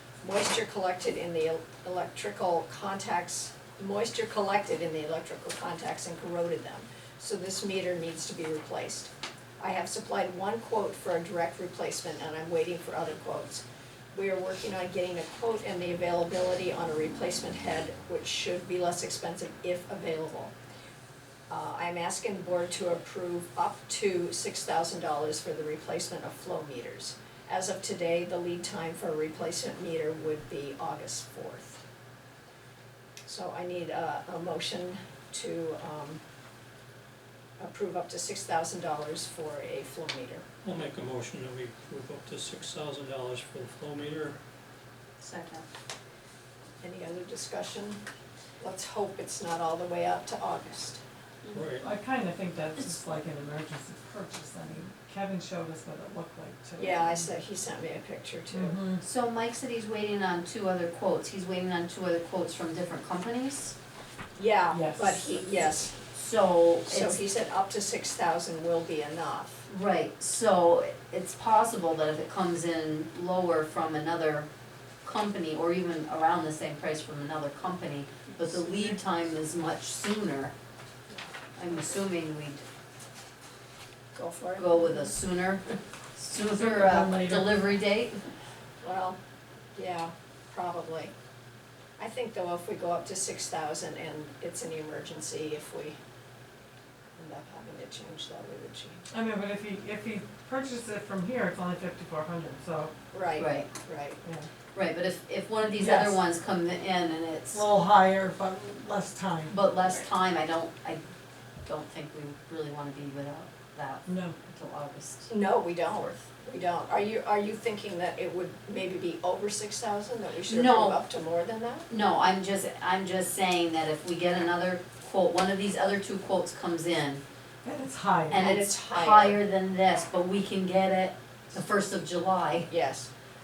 Moisture collected in the el- electrical contacts, moisture collected in the electrical contacts and corroded them, so this meter needs to be replaced. I have supplied one quote for a direct replacement and I'm waiting for other quotes. We are working on getting a quote and the availability on a replacement head, which should be less expensive if available. Uh, I'm asking the board to approve up to six thousand dollars for the replacement of flow meters. As of today, the lead time for a replacement meter would be August fourth. So I need a, a motion to, um, approve up to six thousand dollars for a flow meter. I'll make a motion that we approve up to six thousand dollars for the flow meter. Second. Any other discussion? Let's hope it's not all the way up to August. Right, I kinda think that's just like an emergency purchase, I mean, Kevin showed us what it looked like too. Yeah, I said, he sent me a picture too. Mhm. So Mike said he's waiting on two other quotes, he's waiting on two other quotes from different companies, Yeah, Yes. but he, yes, so so it's, he said up to six thousand will be enough. right, so it's possible that if it comes in lower from another company, or even around the same price from another company, but the lead time is much sooner, I'm assuming we'd Go for it. go with a sooner, sooner Than uh, later. delivery date. Well, yeah, probably. I think though if we go up to six thousand and it's an emergency, if we end up having to change that, we would change. I mean, but if he, if he purchases it from here, it's only fifty-four hundred, so, Right, Right, right. yeah. right, but if, if one of these other Yes. ones come in and it's. A little higher, but less time. But less time, I don't, I don't think we really wanna be without that No, until August. No, we don't, we don't. Are you, are you thinking that it would maybe be over six thousand, that we should No. approve up to more than that? No, I'm just, I'm just saying that if we get another quote, one of these other two quotes comes in and it's higher, And and it's it's higher. higher than this, but we can get it the first of July, Yes,